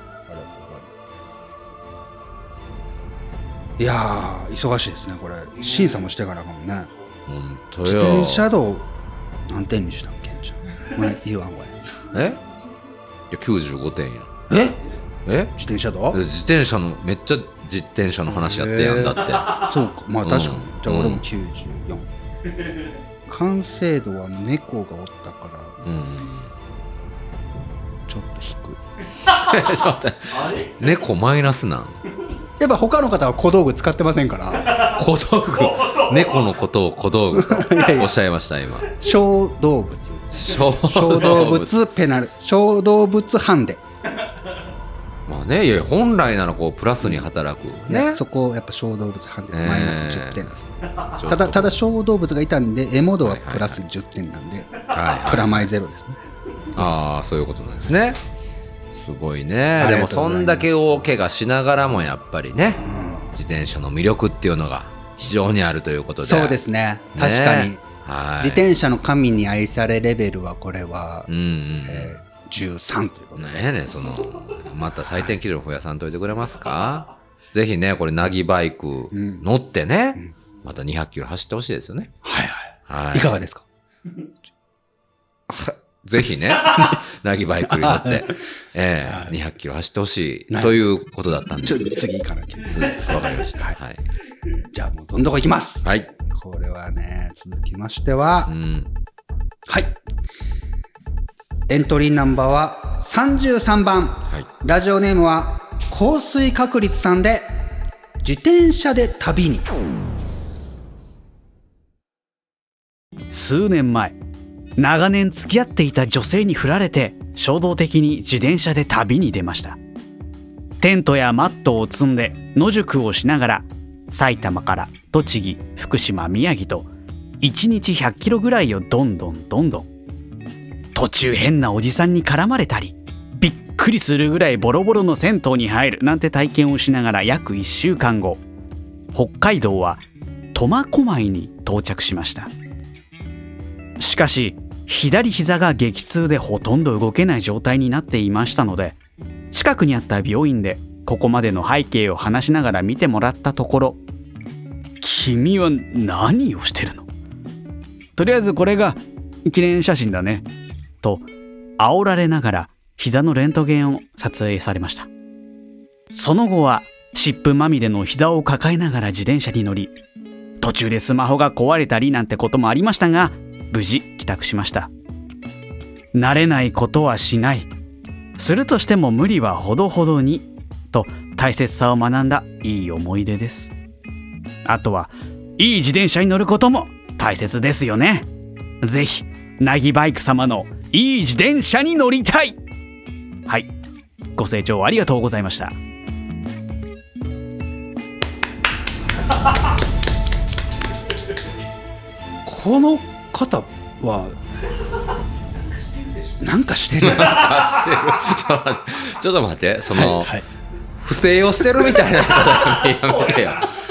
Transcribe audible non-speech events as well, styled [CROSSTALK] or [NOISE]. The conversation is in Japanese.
いやー、忙しいですね、これ。審査もしてからかもね。え、本当自よ。転車道、何点にしたんけんちゃん。もうね、言わんわい。えいや、95点や。ええ自転車道自転車の、めっちゃ自転車の話やってやんだって。そうか、まあ確かに。うんじゃあ俺うもん [LAUGHS] 94。完成度は猫がおったから、うん。ちょっと低い。ちょっと待って猫マイナスなんやっぱ他の方は小道具使ってませんから、小道具猫のことを小道具 [LAUGHS] とおっしゃいました今小動物。小小動物ペナル、小動物ハンデ。まあねいや本来ならこうプラスに働くね、ねそこをやっぱ小動物ハンデでマイナス10点です、ねちょったとだ、ただ小動物がいたんで、獲物はプラス10点なんで、はいプラマイゼロですね。ああそういうことなんですねすごいねありでがもとうございますそんだけ大怪我しながらもやっぱりね自転車の魅力っていうのが非常にあるということでそうですね。確かに。ねはい自転車の神に愛されレベルはこれは、うんうんえー13ということでなんやねんそのまた採点基準増やさんといてくれますかぜひねこれなぎバイク乗ってね、また200キロ走ってほしいですよねはいはい。はいいかがですかぜひ [LAUGHS] ねなぎバイクに乗って、ええ200キロ走ってほしいはいということだったんでちょっすと次行かなきゃいけないそうですわかりましたはい、じゃあもうどんどこ行きます。はい、これはね、続きましては、うんはい。エントリーナンバーは33番。はいラジオネームは降水確率さんで自転車で旅に数年前長年付き合っていた女性に振られて衝動的に自転車で旅に出ましたテントやマットを積んで野宿をしながら埼玉から栃木福島宮城と1日100キロぐらいをどんどんどんどん途中変なおじさんに絡まれたりびっくりするぐらいボロボロの銭湯に入るなんて体験をしながら約1週間後北海道は苫小牧に到着しましたしかし左膝が激痛でほとんど動けない状態になっていましたので近くにあった病院でここまでの背景を話しながら見てもらったところ「君は何をしてるの?」とりあえずこれが記念写真だねと煽られながら膝のレントゲンを撮影されましたその後は湿布まみれの膝を抱えながら自転車に乗り途中でスマホが壊れたりなんてこともありましたが無事帰宅しました慣れないことはしないするとしても無理はほどほどにと大切さを学んだいい思い出ですあとはいい自転車に乗ることも大切ですよねぜひなぎバイク様のいい自転車に乗りたいはいご清聴ありがとうございましたこの方はなんかしてるよちょっと待って [LAUGHS] ちょっと待ってその、不正をしてるみたいなことやめてよ